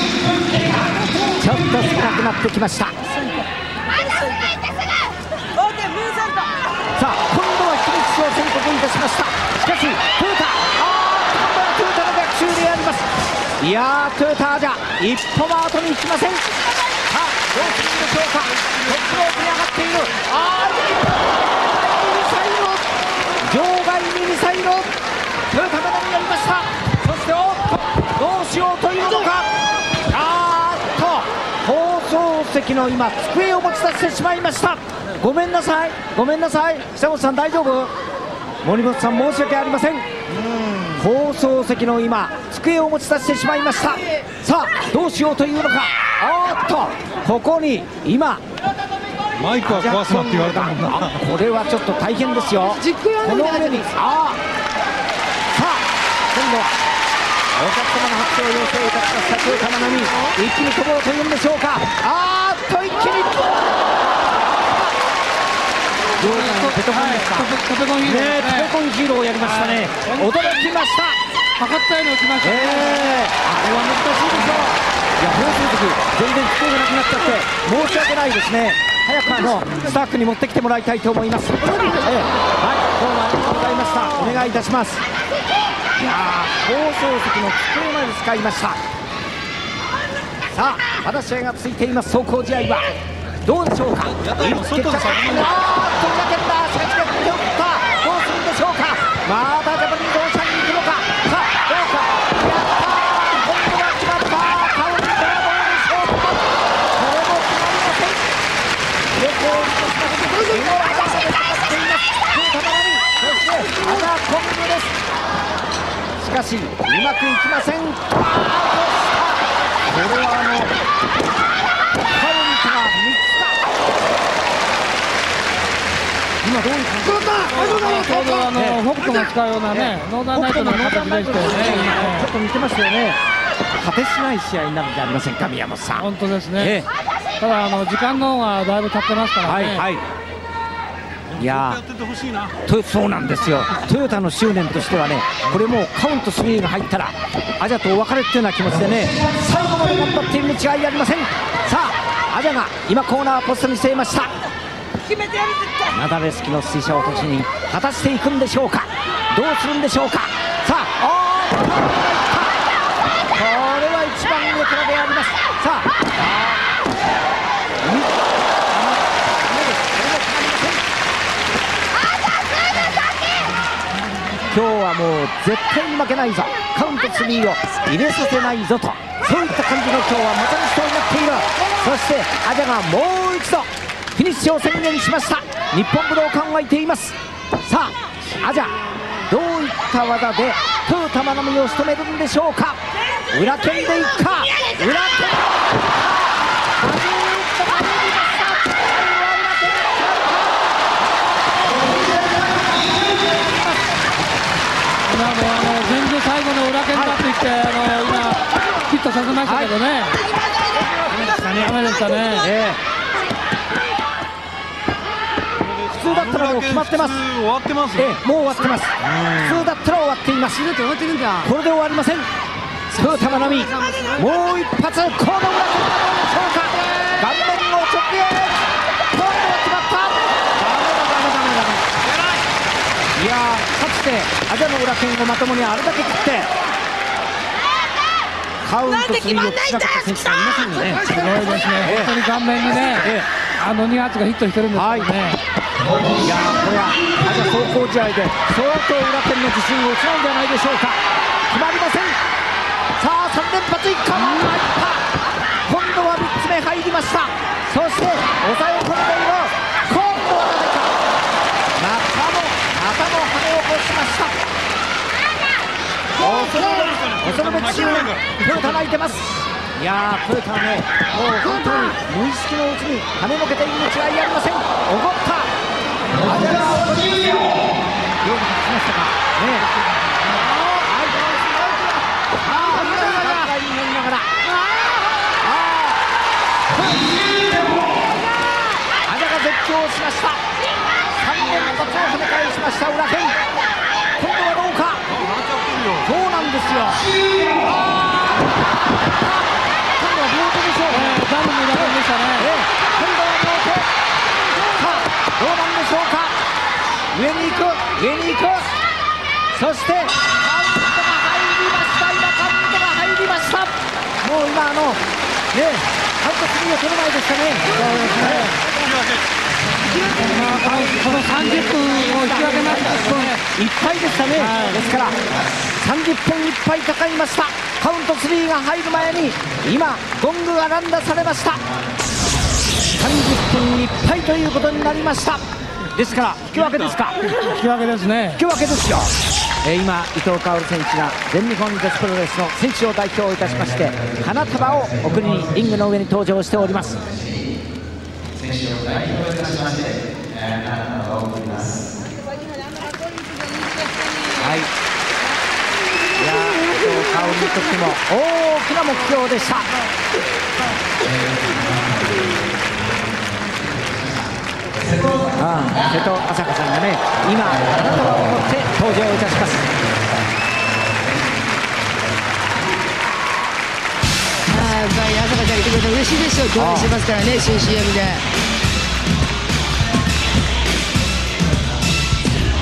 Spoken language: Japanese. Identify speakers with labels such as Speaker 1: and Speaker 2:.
Speaker 1: ちょっと少なくなってきました。さあ今度はフィニッシュを宣告いたしました。しかしトヨタいやートヨタじゃ一歩も後に行きません。さあどうするんでしょうかトップロープに上がっている。あーミサイル場外にミサイルトヨタがになりました？そしておっとどうしようというのか？あーっと放送席の今机を持ち出してしまいました。ごめんなさいごめんなさい。久本さん大丈夫？森本さん申し訳ありません。放送席の今机を持ち出してしまいました。さあどうしようというのか。あーっとここに今
Speaker 2: マイクは壊すなって言われたもんな。
Speaker 1: あこれはちょっと大変ですよ。この上にああさあ今度はお客様の拍手を要請いたしました中華七海一気に飛ぼうというんでしょうか。あーっと一気にペ
Speaker 3: ペコンヒーロー。
Speaker 1: ねペトコンヒーローをやりましたね、驚きました。
Speaker 3: 測ったように落ちましたね、
Speaker 1: ええ。あれは難しいでしょう。いや放送席全然聞こえがなくなっちゃって申し訳ないですね。早くあのスタッフに持ってきてもらいたいと思います、ええ。はいどうもありがとうございました。お願いいたします。いやー放送席の机まで使いました。さあまだ試合が続いています。走行試合はどうでしょうか？
Speaker 2: やった。今外で先に
Speaker 1: あーっと裏剣だしかし手を打ったどうするんでしょうか。またジャパニーズオーシャンに行くのか。さあどうか。やったー。今度は決まった。カウンターどうでしょうかこれも決まりません横を見てしまって今はアジャで戦っています。トヨタマナミそしてアジャコングですしかしうまくいきません。あーどうしたこれはあのカウンター3つだ今どういう感じ
Speaker 3: ちょうどあの北斗が使うようなね、ノーザンナイトの形でしたよね、
Speaker 1: ちょっと似てましたよね果てしない試合になるんじゃありませんか宮本さん
Speaker 3: 本当です
Speaker 1: え
Speaker 3: ね、ただ？あの時間の方がだ？いぶ経ってますからね、
Speaker 1: はいはいいやそうなんですよトヨタの執念としてはねこれもうカウント3が入ったらアジャとお別れっていうような気持ちでね最後まで頑張っているに違いありませんさあアジャが今コーナーポストに据えましたナダレスキの水車を途中に果たしていくんでしょうか？どうするんでしょうか？さあおーっこれは一番上からであります。さああーうん。あのダメですこれも決まりません今日はもう絶対に負けないぞ。カウント3を入れさせないぞと。そういった感じの今日はまたに人になっている。そしてアジャがもう一度。フィニッシュを宣言しました。日本武道館沸いています。さあアジャどういった技でトヨタマナミを仕留めるんでしょうか。裏剣でいくか。裏剣
Speaker 3: 今もあの全然最後の裏剣だって言って、あの今、ヒットさせましたけどね、ダメでしたね。
Speaker 1: ええ普通だったらもう決まってます。
Speaker 2: 終わってます。
Speaker 1: ええもう終わってます。普通だったら終わっています。これで終わりません。トヨタマナミもう一発この裏剣はどうでしょうか。顔面を直撃。今度は決まった。い。やーかつてアジャの裏剣をまともにあれだけ切って。カウント3をしなかった選手がいませんよ。ね
Speaker 3: すごいですね、本当に顔面にね、
Speaker 1: ええ。
Speaker 3: あの2発がヒットしてるんですけどね、
Speaker 1: いいやこれはアジャ走行試合で相当裏剣の自信を失うんじゃないでしょうか。決まりません。さあ3連発一回入った。今度は3つ目入りました。そして抑え込んでいる今度は誰か。またもまたも羽を起こしました。恐るべき執念トヨタ泣いてます。いやートヨタはねもう本当に無意識のうちに跳ねのけているに違いありません。怒った。しました3連発を跳ね返しました裏剣今度はどうかそうなんですよあー今度は両手でしょう
Speaker 3: えーダブルの裏剣でしたね。
Speaker 1: ええ今度は両手どうなんでしょうか？上に行く上に行くそしてカウントが入りました。今カウントが入りました。もう今あのねカウント3を取れないですかね
Speaker 3: この30分を引き分けました
Speaker 1: いっぱいでしたね、ですから30分いっぱいかかりました。カウント3が入る前に今ゴングが乱打されました30分いっぱいということになりました。ですから引き分けですか？
Speaker 3: 引き分けですね。
Speaker 1: 引き分けですよ、えー今伊藤薫選手が全日本女子プロレスの選手を代表いたしまして花束を送りにリングの上に登場しております。はい。いやー伊藤薫にとっても大きな目標でした瀬戸朝香さんがね今花束を持って登場いたします。
Speaker 4: やっぱり朝香ちゃん来てくれて嬉しいですよ。共演してますからね新 CM で。